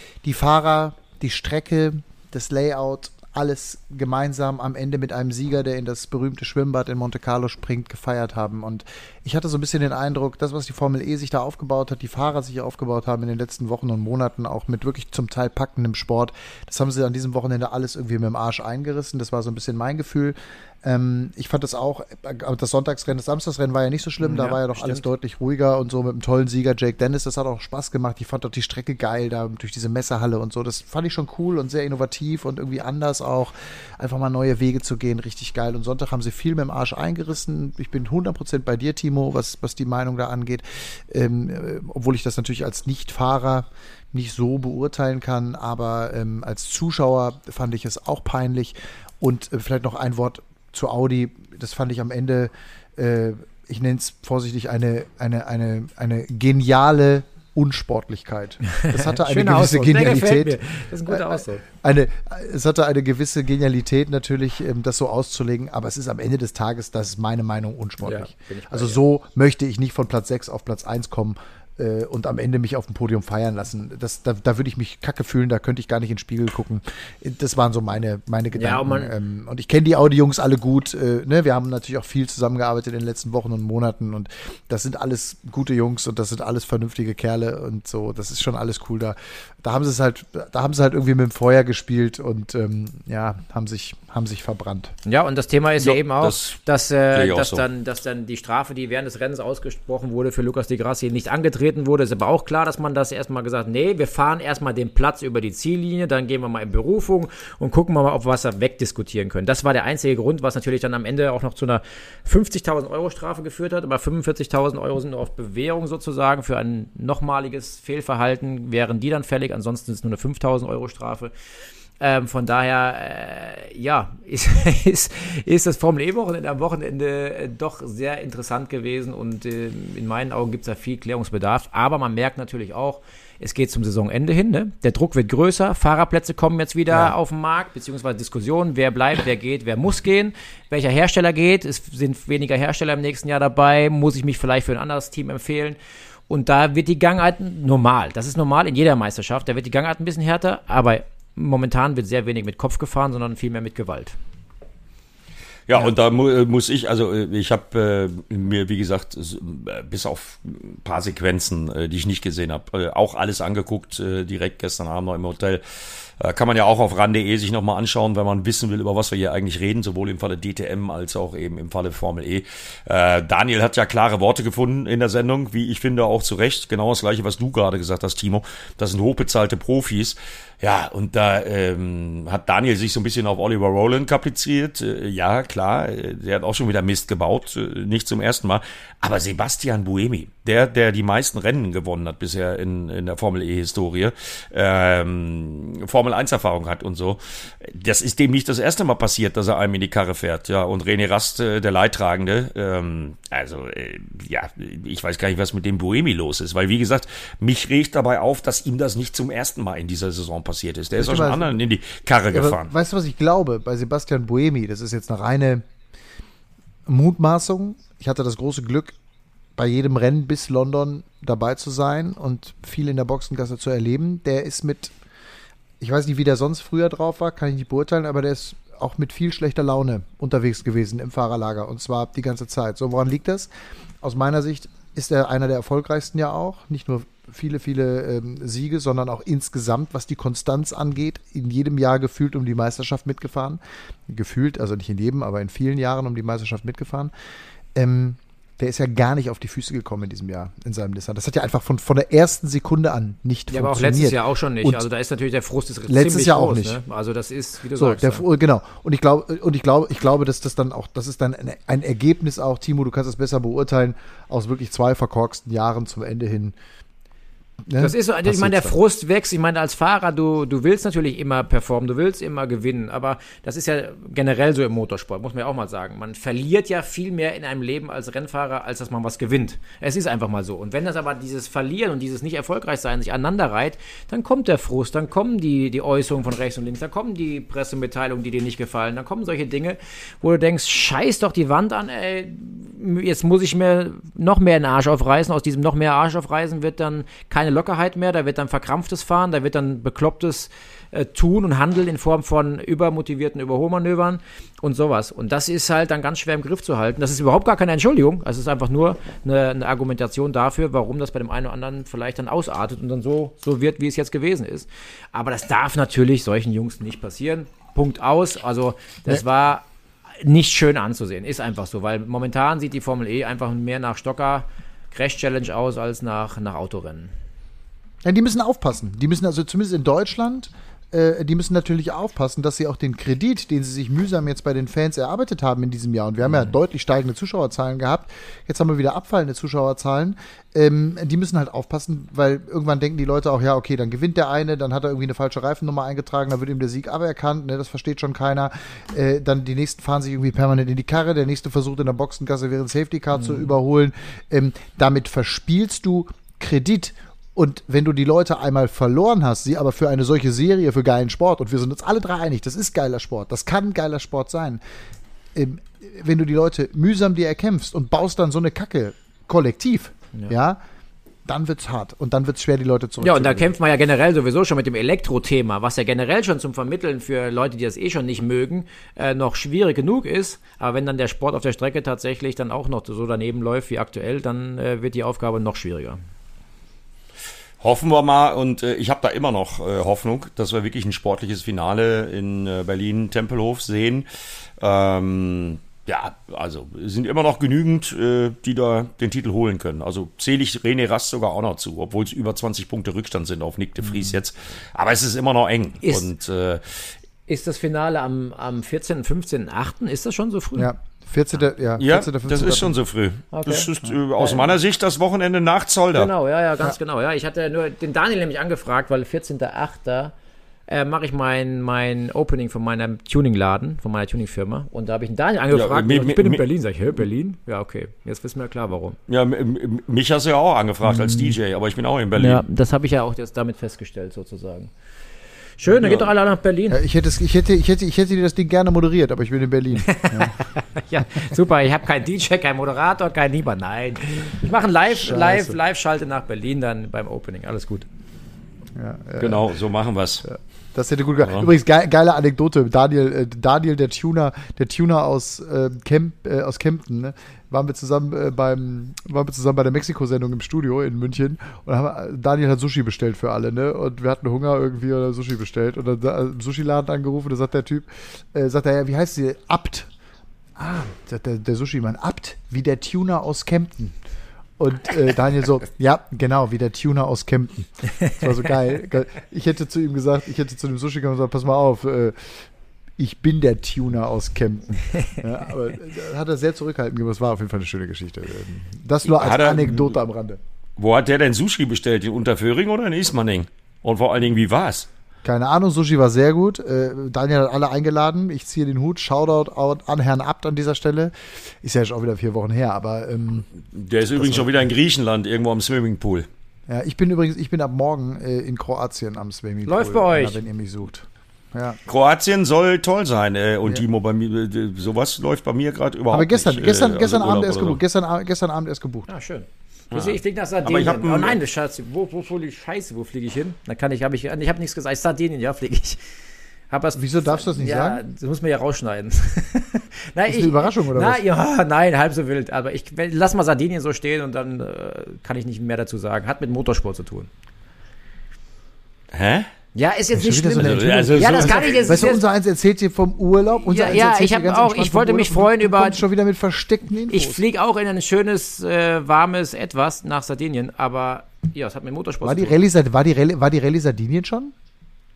die Fahrer, die Strecke, das Layout, alles gemeinsam am Ende mit einem Sieger, der in das berühmte Schwimmbad in Monte Carlo springt, gefeiert haben. Und ich hatte so ein bisschen den Eindruck, das, was die Formel E sich da aufgebaut hat, die Fahrer sich aufgebaut haben in den letzten Wochen und Monaten, auch mit wirklich zum Teil packendem Sport, das haben sie an diesem Wochenende alles irgendwie mit dem Arsch eingerissen. Das war so ein bisschen mein Gefühl. Ähm, ich fand das auch, das Sonntagsrennen, das Samstagsrennen war ja nicht so schlimm, da Ja, war ja doch alles stimmt. deutlich ruhiger und so mit einem tollen Sieger Jake Dennis, das hat auch Spaß gemacht. Ich fand auch die Strecke geil, da durch diese Messehalle und so. Das fand ich schon cool und sehr innovativ und irgendwie anders auch. Einfach mal neue Wege zu gehen, richtig geil. Und Sonntag haben sie viel mit dem Arsch eingerissen. Ich bin 100% bei dir, Timo, was, was die Meinung da angeht. Ähm, äh, obwohl ich das natürlich als Nichtfahrer nicht so beurteilen kann, aber ähm, als Zuschauer fand ich es auch peinlich. Und äh, vielleicht noch ein Wort zu Audi. Das fand ich am Ende, äh, ich nenne es vorsichtig, eine, eine, eine, eine geniale Unsportlichkeit. Das hatte eine gewisse Ausdruck, Genialität. Das ist ein guter Ausdruck. Eine, es hatte eine gewisse Genialität natürlich, ähm, das so auszulegen, aber es ist am Ende des Tages, das ist meine Meinung, unsportlich. Ja, also so möchte ich nicht von Platz 6 auf Platz 1 kommen. Äh, und am Ende mich auf dem Podium feiern lassen. Das, da, da würde ich mich kacke fühlen, da könnte ich gar nicht in den Spiegel gucken. Das waren so meine, meine Gedanken. Ja, und, man, ähm, und ich kenne die Audi-Jungs alle gut. Äh, ne? Wir haben natürlich auch viel zusammengearbeitet in den letzten Wochen und Monaten und das sind alles gute Jungs und das sind alles vernünftige Kerle und so. Das ist schon alles cool da. Da haben sie es halt, da haben sie halt irgendwie mit dem Feuer gespielt und ähm, ja, haben sich, haben sich verbrannt. Ja, und das Thema ist ja, ja eben auch, das dass, äh, dass, so. dann, dass dann die Strafe, die während des Rennens ausgesprochen wurde für Lukas de Grassi, nicht angetreten wurde. Ist aber auch klar, dass man das erstmal gesagt hat, nee, wir fahren erstmal den Platz über die Ziellinie, dann gehen wir mal in Berufung und gucken wir mal, ob wir was wegdiskutieren können. Das war der einzige Grund, was natürlich dann am Ende auch noch zu einer 50.000 Euro Strafe geführt hat. Aber 45.000 Euro sind nur auf Bewährung sozusagen für ein nochmaliges Fehlverhalten, wären die dann fällig. Ansonsten ist es nur eine 5.000 Euro Strafe. Ähm, von daher, äh, ja, ist, ist, ist das Formel E-Wochenende am Wochenende äh, doch sehr interessant gewesen und äh, in meinen Augen gibt es da viel Klärungsbedarf. Aber man merkt natürlich auch, es geht zum Saisonende hin. Ne? Der Druck wird größer, Fahrerplätze kommen jetzt wieder ja. auf den Markt, beziehungsweise Diskussionen, wer bleibt, wer geht, wer muss gehen, welcher Hersteller geht. Es sind weniger Hersteller im nächsten Jahr dabei, muss ich mich vielleicht für ein anderes Team empfehlen. Und da wird die Gangart normal. Das ist normal in jeder Meisterschaft. Da wird die Gangart ein bisschen härter, aber momentan wird sehr wenig mit Kopf gefahren, sondern viel mehr mit Gewalt. Ja, ja, und da mu äh, muss ich, also äh, ich habe äh, mir, wie gesagt, äh, bis auf ein paar Sequenzen, äh, die ich nicht gesehen habe, äh, auch alles angeguckt, direkt gestern Abend noch im Hotel. Kann man ja auch auf ran.de sich nochmal anschauen, wenn man wissen will, über was wir hier eigentlich reden, sowohl im Falle DTM als auch eben im Falle Formel E. Daniel hat ja klare Worte gefunden in der Sendung, wie ich finde auch zu Recht. Genau das gleiche, was du gerade gesagt hast, Timo. Das sind hochbezahlte Profis. Ja, und da ähm, hat Daniel sich so ein bisschen auf Oliver Rowland kapriziert. Äh, ja, klar, äh, der hat auch schon wieder Mist gebaut, äh, nicht zum ersten Mal. Aber Sebastian Buemi, der, der die meisten Rennen gewonnen hat bisher in, in der Formel E-Historie, ähm, Formel 1-Erfahrung hat und so, das ist dem nicht das erste Mal passiert, dass er einem in die Karre fährt. Ja, und René Rast, äh, der Leidtragende, ähm, also äh, ja, ich weiß gar nicht, was mit dem Buemi los ist, weil wie gesagt, mich regt dabei auf, dass ihm das nicht zum ersten Mal in dieser Saison passiert ist. Der ist auch schon anderen in die Karre gefahren. Aber weißt du, was ich glaube? Bei Sebastian Buemi, das ist jetzt eine reine Mutmaßung. Ich hatte das große Glück, bei jedem Rennen bis London dabei zu sein und viel in der Boxengasse zu erleben. Der ist mit, ich weiß nicht, wie der sonst früher drauf war, kann ich nicht beurteilen, aber der ist auch mit viel schlechter Laune unterwegs gewesen im Fahrerlager und zwar die ganze Zeit. So, woran liegt das? Aus meiner Sicht ist er einer der erfolgreichsten ja auch, nicht nur viele, viele ähm, Siege, sondern auch insgesamt, was die Konstanz angeht, in jedem Jahr gefühlt um die Meisterschaft mitgefahren. Gefühlt, also nicht in jedem, aber in vielen Jahren um die Meisterschaft mitgefahren. Ähm, der ist ja gar nicht auf die Füße gekommen in diesem Jahr, in seinem Nissan. Das hat ja einfach von, von der ersten Sekunde an nicht ja, funktioniert. Ja, aber auch letztes Jahr auch schon nicht. Und also da ist natürlich der Frust ist letztes Jahr auch nicht. Ne? Also das ist, wie du so, sagst. Der, ja. Genau. Und ich glaube, und ich glaube, ich glaube, dass das dann auch, das ist dann ein, ein Ergebnis auch, Timo, du kannst es besser beurteilen, aus wirklich zwei verkorksten Jahren zum Ende hin Ne? Das ist so, ich meine, der Frust wächst. Ich meine, als Fahrer, du, du willst natürlich immer performen, du willst immer gewinnen, aber das ist ja generell so im Motorsport, muss man ja auch mal sagen. Man verliert ja viel mehr in einem Leben als Rennfahrer, als dass man was gewinnt. Es ist einfach mal so. Und wenn das aber dieses Verlieren und dieses nicht erfolgreich sein sich aneinander reiht, dann kommt der Frust, dann kommen die, die Äußerungen von rechts und links, dann kommen die Pressemitteilungen, die dir nicht gefallen, dann kommen solche Dinge, wo du denkst, scheiß doch die Wand an, ey, jetzt muss ich mir noch mehr in den Arsch aufreißen. Aus diesem noch mehr Arsch aufreißen wird dann keine Lockerheit mehr, da wird dann verkrampftes Fahren, da wird dann beklopptes äh, Tun und Handeln in Form von übermotivierten Überholmanövern und sowas. Und das ist halt dann ganz schwer im Griff zu halten. Das ist überhaupt gar keine Entschuldigung. Es ist einfach nur eine, eine Argumentation dafür, warum das bei dem einen oder anderen vielleicht dann ausartet und dann so, so wird, wie es jetzt gewesen ist. Aber das darf natürlich solchen Jungs nicht passieren. Punkt aus. Also, das war nicht schön anzusehen. Ist einfach so, weil momentan sieht die Formel E einfach mehr nach Stocker Crash Challenge aus als nach, nach Autorennen. Ja, die müssen aufpassen. Die müssen also zumindest in Deutschland äh, die müssen natürlich aufpassen, dass sie auch den Kredit, den sie sich mühsam jetzt bei den Fans erarbeitet haben in diesem Jahr, und wir haben ja mhm. deutlich steigende Zuschauerzahlen gehabt, jetzt haben wir wieder abfallende Zuschauerzahlen, ähm, die müssen halt aufpassen, weil irgendwann denken die Leute auch, ja, okay, dann gewinnt der eine, dann hat er irgendwie eine falsche Reifennummer eingetragen, dann wird ihm der Sieg aberkannt, ne, das versteht schon keiner. Äh, dann die nächsten fahren sich irgendwie permanent in die Karre, der nächste versucht in der Boxengasse während Safety Car mhm. zu überholen. Ähm, damit verspielst du Kredit und wenn du die Leute einmal verloren hast, sie aber für eine solche Serie, für geilen Sport, und wir sind uns alle drei einig, das ist geiler Sport, das kann geiler Sport sein, ähm, wenn du die Leute mühsam dir erkämpfst und baust dann so eine Kacke kollektiv, ja, ja dann wird's hart und dann wird's schwer, die Leute Ja, zurückzubringen. und da kämpft man ja generell sowieso schon mit dem Elektro-Thema, was ja generell schon zum Vermitteln für Leute, die das eh schon nicht mögen, äh, noch schwierig genug ist. Aber wenn dann der Sport auf der Strecke tatsächlich dann auch noch so daneben läuft wie aktuell, dann äh, wird die Aufgabe noch schwieriger. Hoffen wir mal und äh, ich habe da immer noch äh, Hoffnung, dass wir wirklich ein sportliches Finale in äh, Berlin Tempelhof sehen. Ähm, ja, also es sind immer noch genügend, äh, die da den Titel holen können. Also zähle ich René Rast sogar auch noch zu, obwohl es über 20 Punkte Rückstand sind auf Nick de Vries jetzt. Aber es ist immer noch eng. Ist- und äh, Ist das Finale am, am 14., 15., 8.? Ist das schon so früh? Ja, 14. Ja, ja, 14. 15. das ist schon so früh. Okay. Das ist äh, aus meiner Sicht das Wochenende nach Zolder. Genau, ja, ja, ganz genau. Ja, ich hatte nur den Daniel nämlich angefragt, weil 14.8. Äh, mache ich mein, mein Opening von meinem Tuningladen, von meiner Tuningfirma. Und da habe ich den Daniel angefragt. mi- und ich bin in mi- Berlin. Sag ich, hä, Berlin? Ja, okay. Jetzt wissen wir klar, warum. Ja, mich hast du ja auch angefragt als DJ, aber ich bin auch in Berlin. Ja, das habe ich ja auch jetzt damit festgestellt, sozusagen. Schön, dann geht doch alle nach Berlin. Ja, ich, hätte, es- ich, hätte, ich, hätte, ich hätte dir das Ding gerne moderiert, aber ich bin in Berlin. Ja, super. Ich habe keinen DJ, keinen Moderator, keinen niemand. Nein. Ich mache ein Live, Live, Live-Schalte nach Berlin dann beim Opening. Alles gut. Ja, äh, Genau, so machen wir's. Das hätte gut gehabt. Übrigens, ge geile Anekdote. Daniel, äh, Daniel, der Tuner, der Tuner aus, äh, Kemp, äh, aus Kempten, ne? waren wir zusammen äh, beim, waren wir zusammen bei der Mexiko-Sendung im Studio in München und haben, äh, Daniel hat Sushi bestellt für alle, ne? Und wir hatten Hunger irgendwie oder Sushi bestellt und dann da, im Sushi-Laden angerufen, da sagt der Typ, äh, sagt er, ja, wie heißt sie? Abt. Ah, sagt der, der Sushi-Mann, Abt, wie der Tuner aus Kempten. Und äh, Daniel so, ja, genau, wie der Tuner aus Kempten. Das war so geil. Ich hätte zu ihm gesagt, ich hätte zu dem Sushi gekommen und gesagt, pass mal auf, äh, ich bin der Tuner aus Kempten. Ja, aber da hat er sehr zurückhaltend gemacht. Das war auf jeden Fall eine schöne Geschichte. Das nur als er- Anekdote am Rande. Wo hat der denn Sushi bestellt? In Unterföhring oder in Ismaning? Und vor allen Dingen, wie war's? Keine Ahnung, Sushi war sehr gut. Äh, Daniel hat alle eingeladen. Ich ziehe den Hut. Shoutout out an Herrn Abt an dieser Stelle. Ist ja schon auch wieder vier Wochen her, aber ähm, Der ist übrigens schon wieder in Griechenland, irgendwo am Swimmingpool. ja, ich bin übrigens, ich bin ab morgen äh, in Kroatien am Swimmingpool. Läuft bei euch. Ja, wenn ihr mich sucht. Ja. Kroatien soll toll sein. Äh, und Timo, bei mir, äh, sowas läuft bei mir gerade überhaupt Aber gestern, nicht. gestern, äh, gestern also Abend erst gebucht. Gestern, gestern Abend erst gebucht. Ah, schön. Ich, ich fliege nach Sardinien. Aber ich hab oh ein- nein, das Schatz. Wo, wo fliege ich? Scheiße, wo fliege ich hin? Da kann ich, habe ich, ich habe nichts gesagt. Sardinien, ja, fliege ich. Hab was, Wieso darfst du das nicht ja, sagen? Das muss man ja rausschneiden. nein, Ist eine Überraschung, oder na, was? Ja, nein, halb so wild. Aber ich lass mal Sardinien so stehen und dann äh, kann ich nicht mehr dazu sagen. Hat mit Motorsport zu tun. Hä? Ja, ist jetzt Schon nicht so schlimm. eine Also, ja, so- das kann ich jetzt. Weißt du, jetzt- unser eins erzählt dir vom Urlaub. Unser Ja, ja, ich dir hab ganz auch- ich wollte mich freuen du über- kommst schon wieder mit versteckten Infos. ich fliege auch in ein schönes, äh, warmes Etwas nach Sardinien, aber ja, es hat mit Motorsport war, die. Rallye, war, die Rallye, war die Rallye Sardinien schon?